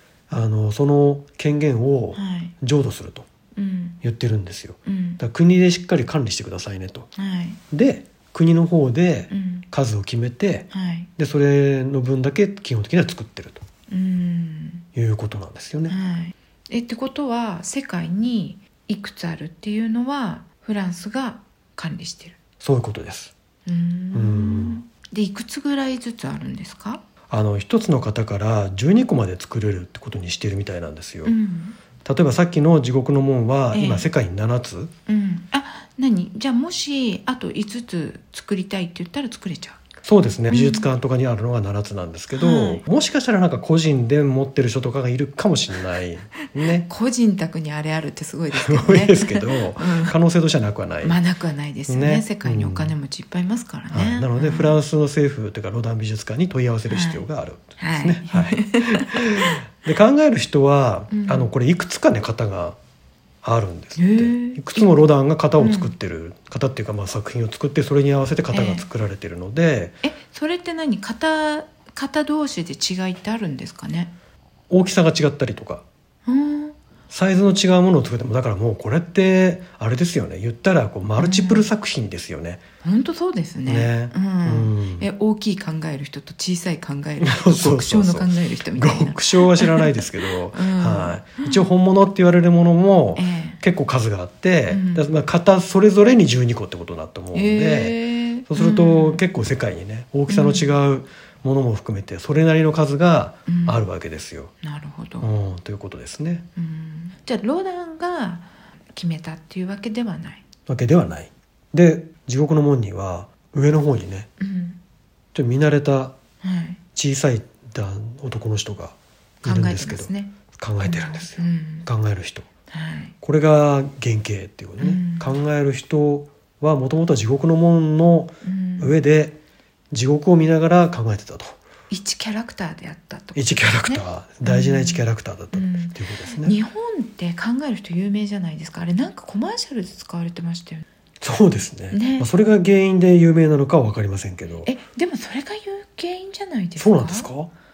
あのその権限をはい譲渡するとうん言ってるんですよ。うんだから国でしっかり管理してくださいねと。はいで国の方でうん数を決めてはいでそれの分だけ基本的には作ってるうんということなんですよね。はいえってことは世界にいくつあるっていうのはフランスが管理してるそういうことです。うーんんでいくつぐらいずつあるんですか、あの一つの型から12個まで作れるってことにしてるみたいなんですよ。うん例えばさっきの地獄の門はええ今世界に7つうん、あ何じゃあもしあと5つ作りたいって言ったら作れちゃそうですねうん美術館とかにあるのが7つなんですけど、はいもしかしたらなんか個人で持ってる人とかがいるかもしれない うね個人宅にあれあるってすごいですけど多いねですけど、可能性としてはなくはない、まあなくはないですよねね世界にお金持ちいっぱいいますからね、はいなのでうんフランスの政府というかロダン美術館に問い合わせる必要があるんですね。ははいで考える人は、うんあのこれいくつかね型があるんですっへてえいくつもロダンが型を作ってる、型っていうかまあ作品を作ってそれに合わせて型えがえ作られてるので。えそれって何型型同士で違いってあるんですかね大きさが違ったりとかうんサイズの違うものを作ってもだからもうこれってあれですよね言ったらこうマルチプル作品ですよね、本当そうですねねうんうんえ大きい考える人と小さい考える人 そうとそ極小うそうの考える人みたいな極小は知らないですけど、 うんはい、一応本物って言われるものもええ結構数があって、うんだからまあ型それぞれに12個ってことだと思うんで、ええそうすると結構世界にね大きさの違うものも含めてそれなりの数があるわけですよ。なるほど、うん、ということですね。うんじゃあロダンが決めたっていうわけではない、わけではない。で地獄の門には上の方にねうんちょっと見慣れたはい、小さい段男の人がい考るんえでてすけまどすね考えてるんですよ、うん考える人はいこれが原型っていうことね、うん考える人はもともとは地獄の門のうん上で地獄を見ながら考えてたと一キャラクターであったってこと1キャラクター、大事な1キャラクターだったっていうことですね、日本って考える人有名じゃないですかあれなんかコマーシャルで使われてましたよねそうですねねまあ、それが原因で有名なのかは分かりませんけどえでもそれが原因じゃないですかそうなんですかう